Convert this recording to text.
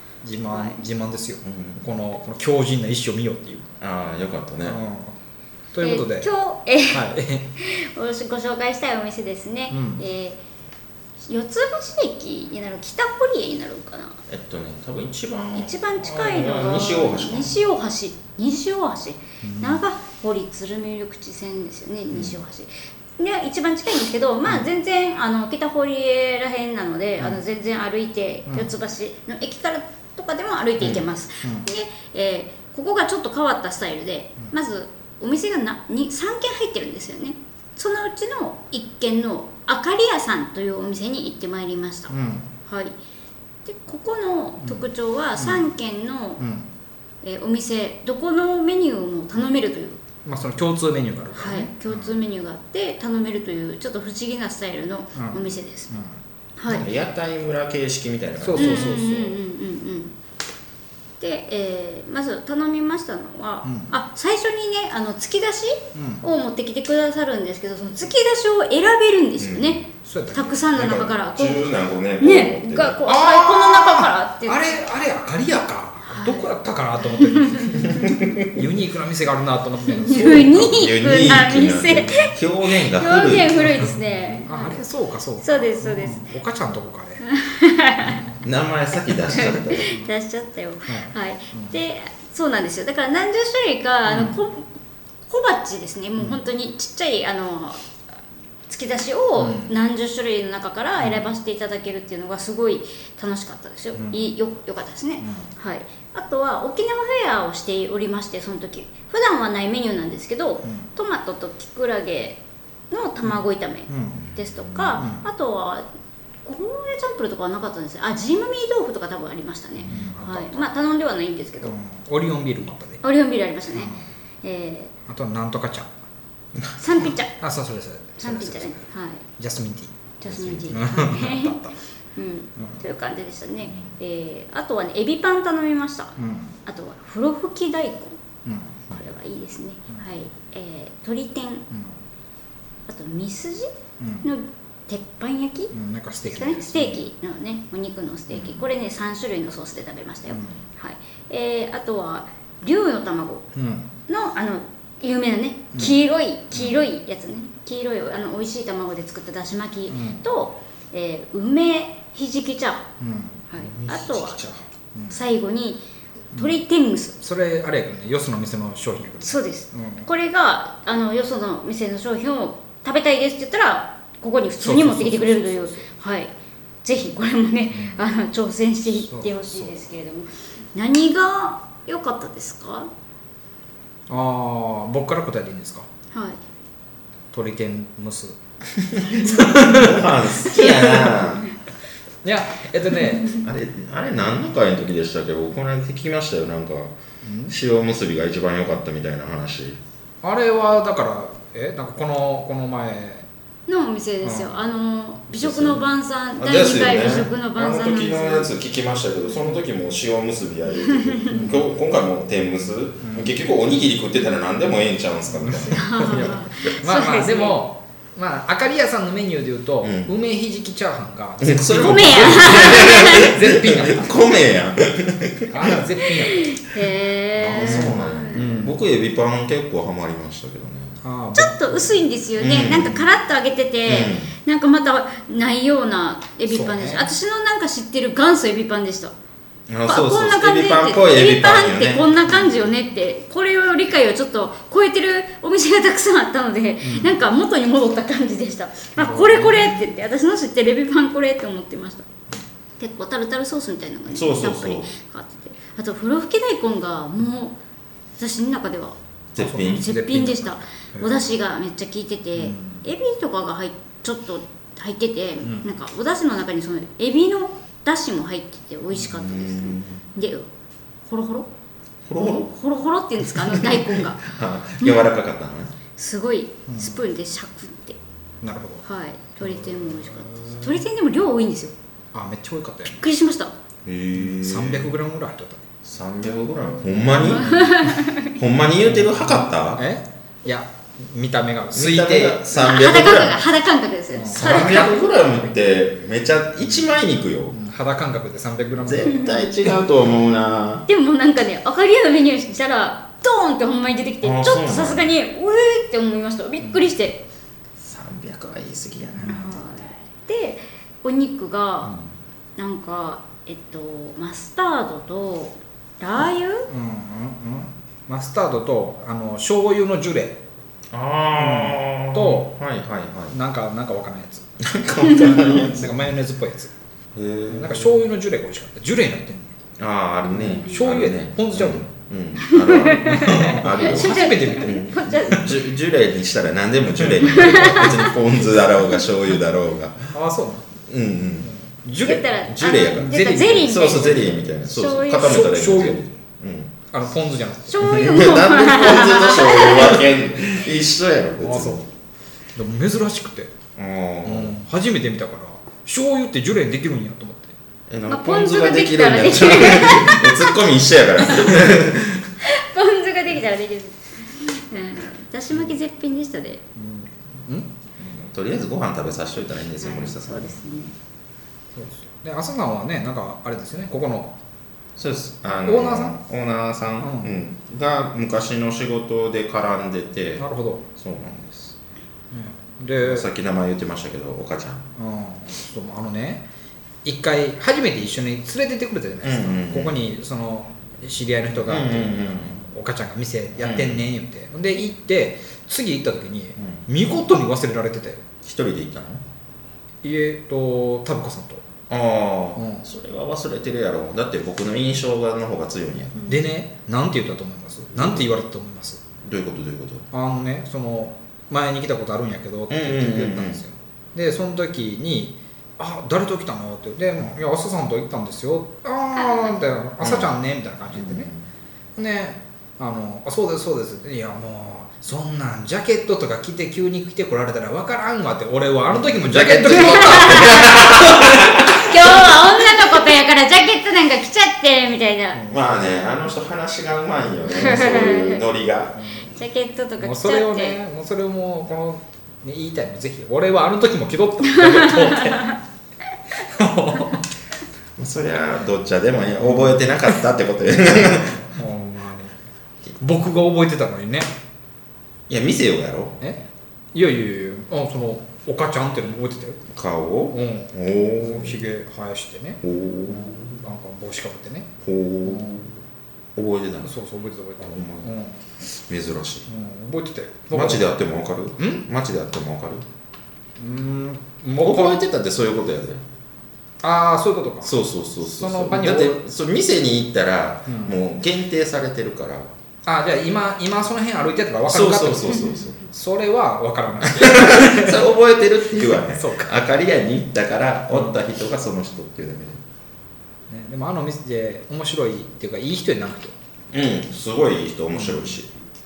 自慢、はい自慢ですよ、うんこのこの強靭な意志を見ようっていう、ああよかったうねん、ということで、えー今日、えーはい おしご紹介したいお店ですね、うんえー四つ橋駅になる北堀江になるんかなえっとね多分一番一番近いのあーが西大橋か西大橋西大橋長堀鶴見緑地線ですよね西大橋、で一番近いんですけど、まあ、全然あの北堀江らへんなので、あの全然歩いてうん四つ橋の駅からとかでも歩いていけます、うんうんで、えーここがちょっと変わったスタイルで、まずお店がなに3軒入ってるんですよねそのうちの1軒のあかり屋さんというお店に行ってまいりました、うんはい、でここの特徴は3軒の、うんえーお店どこのメニューも頼めるという、まあその共通メニューがあるからはね、い、共通メニューがあって頼めるというちょっと不思議なスタイルのうんお店です、うんはいなんか屋台村形式みたいなそう感そじうそうそううんうんうんうんうんで、えーまず頼みましたのは、うんあ最初にねあの突き出しうんを持ってきてくださるんですけどその突き出しを選べるんですよね、そうやったたっけくさんの中からこ十何個ねうねがこうあこの中からってあれあれあかりやか、いどこやったかな と思ってユニークな店があるなと思ってユニユークニなーク店な表現が古い表現古いですねああれそうかそうかそうですそうです、んおかちゃんとこかね名前先出しちゃったよ出しちゃったよんはい、でそうなんですよだから何十種類かあの、うんこ小鉢ですねもう本当にちっちゃいあの突き出しをう何十種類の中から選ばせていただけるっていうのがすごい楽しかったですよ、うんいいよよかったですね、はい、あとは沖縄フェアをしておりましてその時普段はないメニューなんですけど、トマトときくらげの卵炒め、うんですとか、うんあとはゴーヤチャンプルとかはなかったんですよあジムミー豆腐とか多分ありましたね、うんはい、まあ頼んではないんですけうど、んオリオンビールもあったでオリオンビールありましたね、えあとはなんとか茶ー、サンピッチャあそうそうですサンピッチャねはいジャスミンティージャスミンティうーんはいあったあっうんという感じでしたね、えー、あとはねエビパン頼みました、たうんあとは風呂吹き大根こうんれはいいですね、はい、えー、鶏天うんあとミスジうんの鉄板焼きうん、なんかステーキみたいですステーキのねお肉のステーキ、うんこれね3種類のソースで食べましたよ、うんはいえー、あとは龍の卵うんのあの有名なねうん黄色い、黄色いやつね黄色いあの美味しい卵で作っただし巻きと、えー梅ひじき茶うん、いあとはちっちゃいうん最後に鶏天むす、それあれやけどねよその店の商品やけどそうですうんこれがあのよその店の商品を食べたいですって言ったらここに普通に持ってきてくれるというはいぜひこれもね、あの挑戦していってほしいですけれども何が良かったですかはああ僕から答えていいんですかい鶏天蒸すご飯好きやな。いやえっとねあれ、あれ何の回の時でしたっけ僕この間聞きましたよ、なんか。塩結びが一番良かったみたいな話。あれはだからえなんかこのこの前のお店ですよ、うあの美食の晩餐第です2よ回ね美食の晩餐あなんので時すのけどやつ聞きましたけどその時も塩結びや言うてて今日今回も天むす、結局おにぎり食ってたら何でもええんちゃうんすかみたいなまあまそうであすでねもまああかりやさんのメニューで言うと、うん梅ひじきチャーハン がそれご めんや絶品やっ米やんたあれは絶品やっへーあそうなんや、うん僕エビパン結構ハマりましたけどねたあーちょっと薄いんですよね、うんなんかカラッと揚げてて、なんかまたないようなエビパンでしそうた、ね私のなんか知ってる元祖エビパンでしたあこそうそうこんな感じエでビパンっぽいエビパンよエビパンねってこんな感じよねってこれを理解をちょっと超えてるお店がたくさんあったので、なんか元に戻った感じでしたあこれこれって言って私の知ってるエビパンこれって思ってました結構タルタルソースみたいなのがねそうそうそうたっぷりかかっててあとふろふき大根がもう私の中では絶品絶品でしたうんお出汁がめっちゃ効いてて、うんエビとかが入っちょっと入ってて、んなんかお出汁の中にそのエビの出汁も入ってて美味しかったですねでホロホロほろほろホロホロっていうんですかあの大根 があ柔らかかったのねすごいスプーンでシャクってなるほどはい鶏天も美味しかったです鶏天でも量多いんですよあめっちゃ多かったよびっくりしましたへえ 300g ぐらい入っとっ 300g ほん まにほんまに言うてる測ったたえいや見た目が推見た目定が肌感覚が肌感覚 300g ですよ肌感覚 300g ってめちゃ一枚肉ようん肌感覚で 300g ぐらい絶対違うと思うなでもなんかね明かり屋のメニューしたらドーンってほんまに出てきてちょあっそうなんとださすがにうえーって思いましたびっくりして、 300は言い過ぎやなでお肉がなんかえっとマスタードとラー油、うんうんうんマスタードとあの醤油のジュレあーとはいはいはいなんかなんかわかんないやつなんかわかんないやつなんかマヨネーズっぽいやつへなんーか醤油のジュレが美味しかったジュレになってんのああーあるね醤油やねあるポン酢ちゃうのうんあ るあるあ るよ初めて見たうんこっちはジュジュレにしたら何でもジュレになる別にポン酢だろうが醤油だろうがああそうなのうんうんジュ言っレたらジュレやからあの言ったらゼリーみたいなそうそうゼリーみたいなそうそ醤う油固めたらいい醤油うんあのポン酢じゃなくて醤い油やも なんでポン酢と醤油分けんの一緒やろ別にああそうでも珍しくて、あーうん初めて見たから醤油ってジュレにできるんやと思ってえなんまあかポン酢ができるんやっちゃうポン酢ができ ツッコミ一緒やからポン酢ができたらできる、うん、だし巻き絶品でしたねうんとりあえずご飯食べさせといたらいいんですよ森下さんそうですねそうですよで朝なんはねなんかあれですよねここのそうですあオーナーさんオーナーさん、ううんが昔の仕事で絡んでてなるほど、そうなんですねでさっき名前言ってましたけどおかちゃんうん、そうあのね一回初めて一緒に連れてってくれたじゃないですか、うんうんうんここにその知り合いの人が、うんうんうんお母ちゃんが店やってんねん言って、ほん、で行って次行った時に、見事に忘れられてたよ一人で行ったの家とタブコさんと、ああ、うんそれは忘れてるやろだって僕の印象がの方が強いんやでねなんて言ったと思いますなんて言われたと思います、どういうことどういうことあのねその前に来たことあるんやけどって言ってくれたんですよ、でその時に「あ誰と来たの?」って「でいや朝さんと行ったんですよ」「ああ」みたいな「朝ちゃんね」みたいな感じでね、ねあのあそうですそうです」いやもうそんなんジャケットとか着て急に来てこられたら分からんわ」って俺はあの時もジャケット着とった今日は女の子とやからジャケットなんか着ちゃってみたいな、まあねあの人話がうま いよねそういうノリがジャケットともかう着ちそれゃをって、ねもうそれをもうこのね、言いたいのぜひ俺はあの時も気取 ったんだけどってそりゃどっちゃでもいい覚えてなかったってことよ ほんまに僕が覚えてたのにねいや見せようやろえいやいやいやあそのおかちゃんっていうのも覚えて顔たを、ようんおおーひげ生やしてねおーなんか帽子かぶってねおー覚えてたのそうそう覚えてた覚えてたほうんまん珍しうん、覚えてたよいマジであってもわかるんマジであってもわかるうんもう覚えてたってそういうことやでああそういうことかそうそうそうそそうの場にだってそう店に行ったら、うんもう限定されてるからあーじゃあ今今その辺歩いてたら分かそるうかってそことうそうそう そう それは分からないそれ覚えてるっていうわ ねそうあかり屋に行ったからおった人がその人っていうだね、でもあの店で面白いっていうかいい人になるとけでうんすごいいい人面白いし